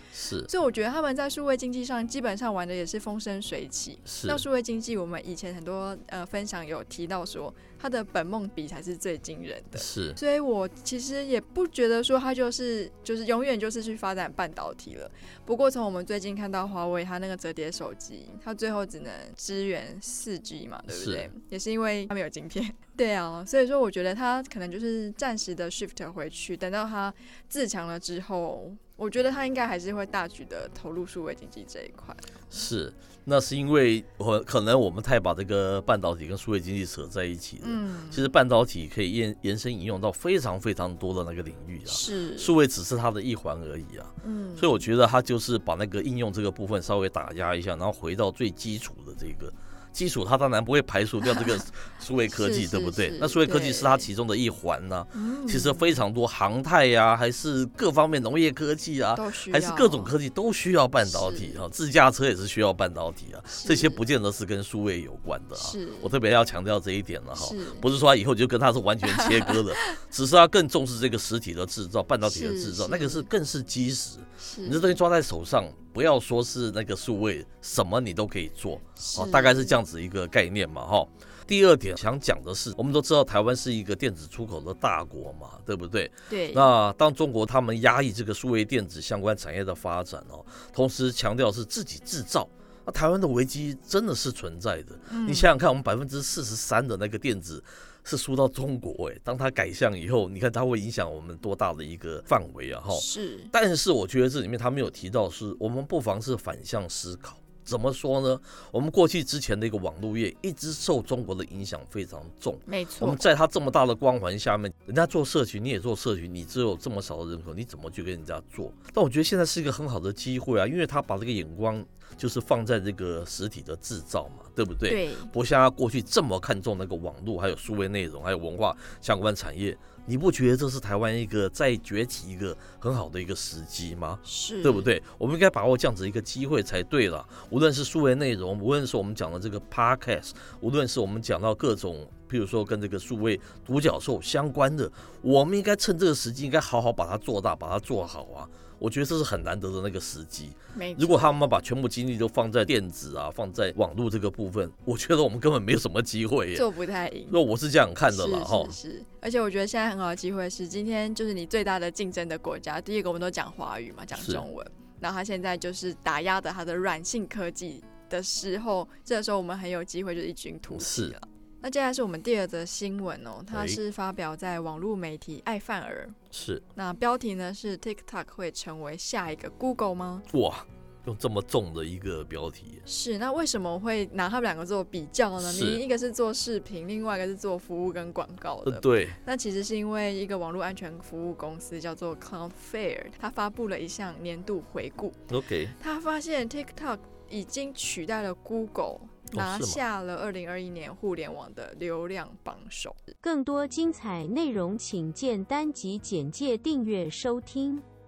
是所以我觉得他们在数位经济上基本上玩的也是风生水起。是那数位经济，我们以前很多呃分享有提到说，它的本梦比才是最惊人的。是所以我其实也不觉得说它就是就是永远就是去发展半导体了。不过从我们最近看到华为它那个折叠手机，它最后只能支援四 G 嘛，对不对是？也是因为它没有晶片。对啊，所以说我觉得它可能就是暂时的 shift 回去，等到它自强了之后。我觉得它应该还是会大举的投入数位经济这一块，是，那是因为我可能我们太把这个半导体跟数位经济扯在一起了。嗯其，实半导体可以延延伸应用到非常非常多的那个领域啊，是，数位只是它的一环而已啊。嗯，所以我觉得它就是把那个应用这个部分稍微打压一下，然后回到最基础的这个基础，它当然不会排除掉这 个数位科技，是对不对是？那数位科技是它其中的一环呐、嗯其实非常多航太呀、还是各方面农业科技啊，都需要，还是各种科技都需要半导体是啊，自驾车也是需要半导体啊，是这些不见得是跟数位有关的啊。是我特别要强调这一点了哈。是不是说它以后就跟它是完全切割 的，只是它更重视这个实体的制造、半导体的是制造，是那个是更是基石。是，你这东西抓在手上，不要说是那个数位，什么你都可以做，哦是，大概是这样子一个概念嘛，哈。第二点想讲的是，我们都知道台湾是一个电子出口的大国嘛，对不对？对，那当中国他们压抑这个数位电子相关产业的发展哦，同时强调是自己制造，那台湾的危机真的是存在的。嗯你想想看，我们百分之四十三的那个电子是输到中国，诶，当它改向以后，你看它会影响我们多大的一个范围啊？哈，是但是我觉得这里面他没有提到是，我们不妨是反向思考。怎么说呢？我们过去之前的一个网络业一直受中国的影响非常重。没我错们，在它这么大的光环下面，人家做社群，你也做社群，你只有这么少的人口，你怎么去跟人家做？但我觉得现在是一个很好的机会啊，因为他把这个眼光就是放在这个实体的制造嘛，对不对？对，不像他过去这么看重那个网络，还有数位内容，还有文化相关产业，你不觉得这是台湾一个再崛起一个很好的一个时机吗？是，对不？对？我们应该把握这样子一个机会才对了。无论是数位内容，无论是我们讲的这个 podcast，无论是我们讲到各种，譬如说跟这个数位独角兽相关的，我们应该趁这个时机，应该好好把它做大，把它做好啊！我觉得这是很难得的那个时机。没错，如果他们把全部精力都放在电子啊，放在网络这个部分，我觉得我们根本没有什么机会耶。做不太赢。那我是这样看的是啦，哈是，是，而且我觉得现在很好的机会是，今天就是你最大的竞争的国家，第一个我们都讲华语嘛，讲是中文，然后他现在就是打压的他的软性科技的时候，这时候我们很有机会就是异军突起是了。那接下来是我们第二则新闻哦，它哎是发表在网络媒体爱范儿，是那标题呢是 TikTok 会成为下一个 Google 吗？哇，用这么重的一个标题，是，那为什么会拿他们两个做比较呢？是你一个是做视频，另外一个是做服务跟广告呃的。对，那其实是因为一个网络安全服务公司叫做 Cloudflare，它发布了一项年度回顾， OK，它发现 TikTok 已经取代了 Google，拿哦是吗下了2021年互联网的流量榜首。更多精彩内容，请见单集简介、订阅收听。